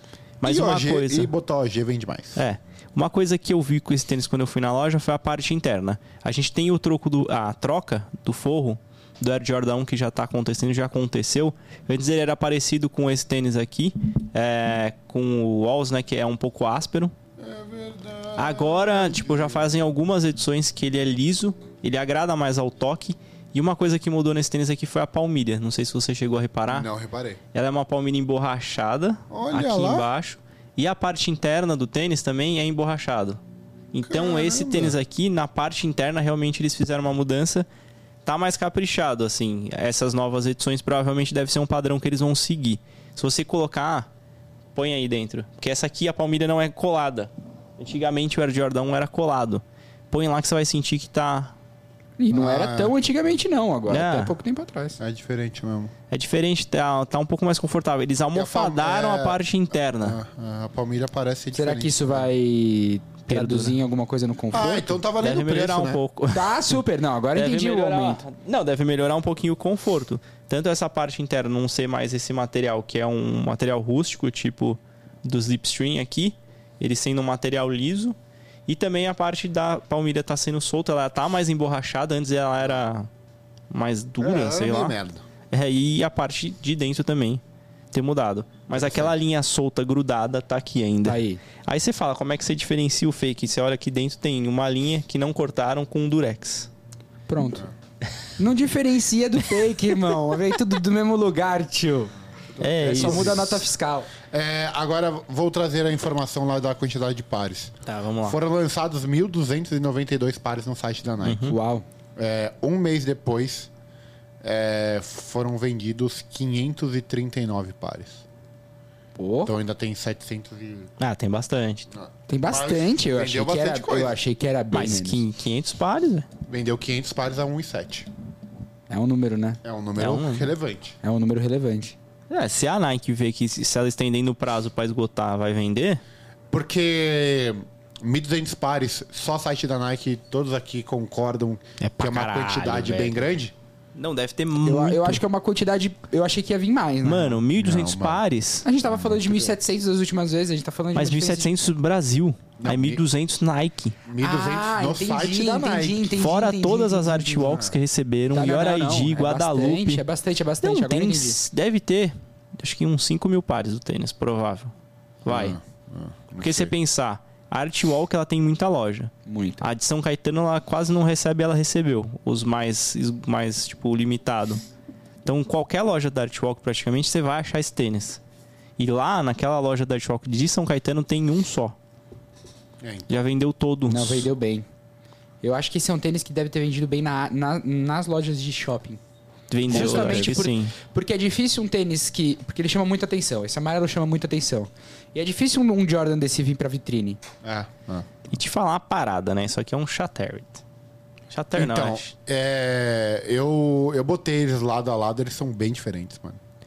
Mas e uma OG, coisa. E botar OG vende mais. É. Uma coisa que eu vi com esse tênis quando eu fui na loja foi a parte interna. A gente tem o troco do. A troca do forro do Air Jordan 1 que já tá acontecendo, já aconteceu. Antes ele era parecido com esse tênis aqui, é, com o Walls, né? Que é um pouco áspero. É Agora, tipo, já fazem algumas edições que ele é liso, ele agrada mais ao toque. E uma coisa que mudou nesse tênis aqui foi a palmilha. Não sei se você chegou a reparar. Não, reparei. Ela é uma palmilha emborrachada Olha aqui lá. embaixo. E a parte interna do tênis também é emborrachado. Então esse tênis aqui, na parte interna, realmente eles fizeram uma mudança. Tá mais caprichado, assim. Essas novas edições provavelmente deve ser um padrão que eles vão seguir. Se você colocar, põe aí dentro. Porque essa aqui, a palmilha não é colada. Antigamente o Air Jordan 1 era colado. Põe lá que você vai sentir que tá... E não Ah. era tão antigamente, não, agora. É. Até pouco tempo atrás. É diferente mesmo. É diferente, tá, tá um pouco mais confortável. Eles almofadaram é- a parte interna. A, a palmilha parece ser Será diferente. que isso vai traduzir em alguma coisa no conforto? Ah, então tava lendo é Deve o preço, melhorar um né? pouco. Tá super. Não, agora entendi o aumento. Não, deve melhorar um pouquinho o conforto. Tanto essa parte interna não ser mais esse material, que é um material rústico, tipo do Slipstream aqui, ele sendo um material liso. E também a parte da palmilha tá sendo solta, ela tá mais emborrachada, antes ela era mais dura, É, sei meio lá. merda. É, e a parte de dentro também ter mudado. Mas Tá aquela linha solta, grudada, tá aqui ainda. Tá aí. Aí você fala, como é que você diferencia o fake? Você olha que dentro tem uma linha que não cortaram com um durex. Pronto. Não diferencia do fake, irmão. Vem tudo do mesmo lugar, tio. É, Só isso. muda a nota fiscal. É, agora vou trazer a informação lá da quantidade de pares. Tá, vamos lá. Foram lançados 1.292 pares no site da Nike. Uau. É, um mês depois, é, foram vendidos 539 pares. Pô, Então ainda tem 700 e... Ah, tem bastante. tem bastante. Eu Mas achei, vendeu que era, bastante coisa. eu achei que era bem Mais menos. 500 pares, é? velho. Vendeu 500 pares a 1,7. É um número, né? É um número É um- relevante. É um número relevante. É, se a Nike vê que se se ela estendendo o prazo pra esgotar, vai vender, Porque 1.200 pares, só site da Nike, todos aqui concordam É pra que é uma caralho, quantidade velho. bem grande. não deve ter Eu, muito. eu acho que é uma quantidade. Eu achei que ia vir mais, né? Mano, 1.200 Não, mano. pares, A É, gente tava falando de 1.700 das últimas vezes, a gente tá falando de. mas uma diferença de- 1.700 Brasil. Não, aí mi- 1.200 Nike. 1.200 Ah, no entendi, site da entendi, Nike. entendi, Fora entendi, todas as entendi, entendi. artwalks que receberam, Tá, não, não, Yorid, não, É Guadalupe. bastante, é bastante, é Não, bastante. Agora eu tem, entendi. deve ter, acho que uns 5 mil pares do tênis, provável. Hum, Vai. Ah, ah, não Porque se você sei. pensar, a Artwalk ela tem muita loja. Muito. A de São Caetano ela quase não recebe, ela recebeu. Os mais, es- mais tipo, limitado. Então, qualquer loja da Artwalk, praticamente, você vai achar esse tênis. E lá, naquela loja da Artwalk de São Caetano, tem um só. É, então. Já vendeu todos. Não, vendeu bem. Eu acho que esse é um tênis que deve ter vendido bem na- na- nas lojas de shopping. Vendeu, Justamente acho que por- sim. Porque é difícil um tênis que. Porque ele chama muita atenção. Esse amarelo chama muita atenção. E é difícil um, um Jordan desse vir pra vitrine. É, é. E te falar uma parada, né? Isso aqui é um Shattered. Shattered não, Então, acho. é, eu, eu botei eles lado a lado, eles são bem diferentes, mano.